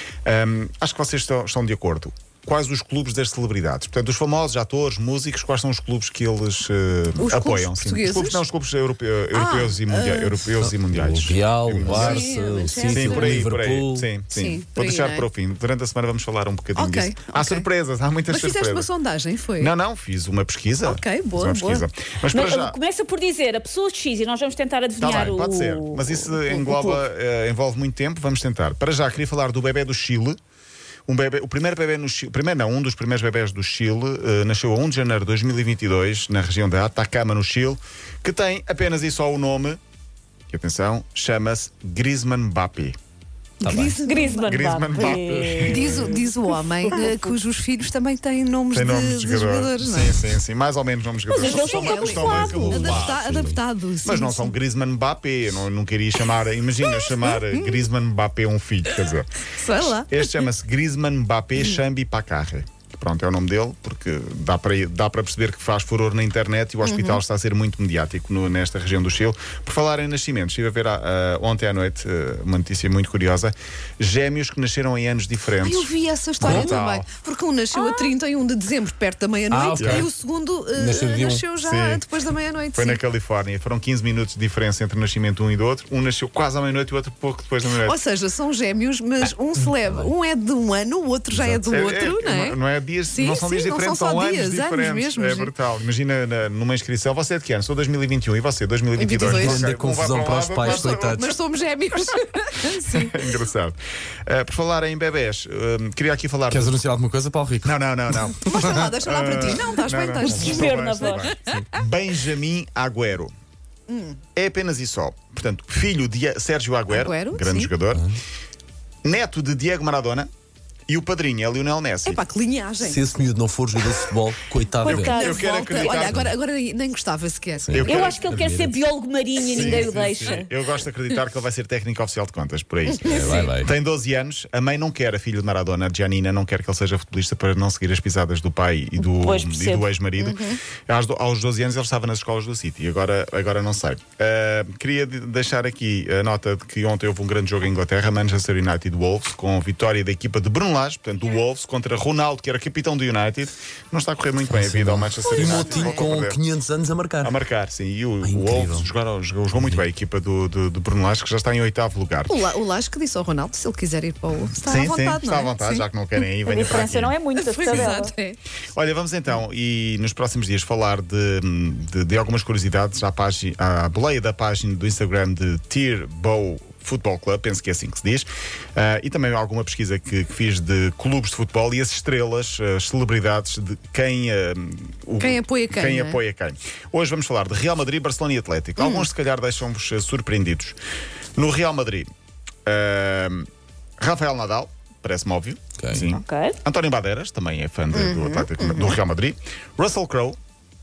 Ahm, acho que vocês estão, estão de acordo. Quais os clubes das celebridades? Portanto, os famosos, atores, músicos, quais são os clubes que eles eh, clubes apoiam? sim? portugueses? Ah, Os clubes, não, os clubes europeu- europeus, e, mundia- europeus e mundiais. O Real, o Barça, Sim, o Manchester. City, Sim, por aí, o por aí. Liverpool. Sim, sim. Sim, por Vou aí, deixar não é? para o fim. Durante a semana vamos falar um bocadinho Ok, disso. Há ok. surpresas, há muitas Mas fizeste uma surpresas. sondagem, foi? Não, não, fiz uma pesquisa. Ok, boa, Fiz uma boa. pesquisa. Mas para Mas, já. Começa por dizer a pessoa X e nós vamos tentar Tá adivinhar bem, o. pode ser. Mas isso o- o- engloba, o- eh, envolve muito tempo, vamos tentar. Para já, queria falar do bebê do Chile. Um bebê, o primeiro bebê no Chile, primeiro não, um dos primeiros bebés do Chile, eh, nasceu a 1 de janeiro de 2022, na região da Atacama, no Chile, que tem apenas e só o nome, e atenção, chama-se Griezmann Mbappé. Tá bem. Griezmann. Griezmann, Griezmann Mbappé. Mbappé. Diz, o- diz o homem eh, cujos filhos também têm nomes, Tem de, nome de de jogador. jogadores, não é? sim, sim, sim. Mais ou menos nomes de jogadores. Mas eles são Estão bem- todos estão bem quatro. camuflados. Adapta- adaptado, sim, Mas não sim. são Griezmann Mbappé. Eu Não, não queria chamar. Imagina chamar Griezmann Mbappé um filho. Quer dizer, Sei lá. este chama-se Griezmann Mbappé Chambi Pacarre. Pronto, é o nome dele, porque dá para, dá para perceber que faz furor na internet e o hospital Uhum. está a ser muito mediático no- nesta região do Chile. Por falar em nascimentos, estive a ver ah, ah, ontem à noite ah, uma notícia muito curiosa: gêmeos que nasceram em anos Ah, diferentes. eu vi essa história Brutal. Ah. também. Porque um nasceu a 31 de dezembro, perto da meia-noite, Ah, ok. e o segundo eh, Nasceu de um. nasceu já Sim. depois da meia-noite. Foi sim. na Califórnia. Foram 15 minutos de diferença entre o nascimento de um e do outro. Um nasceu quase à meia-noite e o outro pouco depois da Ou meia-noite. seja, são gêmeos, mas um celebra. Um é de um ano, o outro já é do outro, não é? Não Tá é dias, Sim, não são sim, dias não são diferentes, só são dias, anos anos diferentes. mesmo, é sim. brutal. Imagina na- numa inscrição, você é de que ano? Sou 2021 e você, 2022. 22. Ok, Grande um vai confusão um para lado, os outro pais, vai para o outro. coitados. Mas somos gêmeos. sim. Engraçado. Ah, por falar em bebés, hum, queria aqui falar. Queres do- anunciar alguma coisa, Paulo Rico? Não, não, não, não. Mostra lá, deixa lá Ah, para ti. Não, estás bem, estás Ah, não, bem. estou Ver na estou voz. Sim. Benjamin Agüero. Hum. É apenas e só. Portanto, filho de Sérgio Agüero, Agüero, grande sim. jogador, neto de Diego Maradona e o padrinho é Lionel Messi. Epá, que linhagem. Se esse miúdo não for jogador de futebol, coitado dele. Coitado. Eu quero Volta. acreditar. Olha, agora, agora nem gostava sequer. Eu Eu quero- acho que ele quer ser biólogo marinho e Sim, ninguém sim, o deixa. sim. Eu gosto de acreditar que ele vai ser técnico oficial de contas, por aí. É, vai, vai. Tem 12 anos, a mãe não quer a filha de Maradona, a Giannina não quer que ele seja futebolista para não seguir as pisadas do pai e do, Pois, e percebo. Uhum. do ex-marido. Aos, do- aos 12 anos ele estava nas escolas do City, agora, agora não sei. Ah, queria de- deixar aqui a nota de que ontem houve um grande jogo em Inglaterra, Manchester United Wolves, com vitória da equipa de Bruno Lage, portanto, do Wolves, contra Ronaldo, que era capitão do United. Não está a correr muito bem a vida ao Manchester E o United. Moutinho Volta a um com perder. 500 anos a marcar. A marcar, sim. E o, o incrível. Wolves jogou, jogou- jogou muito bem a equipa do, do, do Bruno Lage, que já está em oitavo lugar. O, La, o Lasco disse ao Ronaldo, se ele quiser ir para o... Está sim, à vontade, sim, não é? está à vontade, Sim. já que não querem ir, venham A para aqui. diferença não é muita, Foi tabela. exato, é. Olha, vamos então, e nos próximos dias, falar de, de, de algumas curiosidades à, página, à boleia da página do Instagram de Tier Bow Football Club, penso que é assim que se diz, Ah, e também alguma pesquisa que, que fiz de clubes de futebol e as estrelas, as celebridades, de quem, ah, o- Quem apoia quem, não é? Hum. apoia quem. Hoje vamos falar de Real Madrid, Barcelona e Atlético. Alguns, se calhar, deixam-vos ah, surpreendidos. No Real Madrid, ah, Rafael Nadal, parece-me óbvio. Ok. Sim. Ok. António Badeiras, também é fã de- do, Uhum. Atlético, do Real Madrid. Russell Crowe,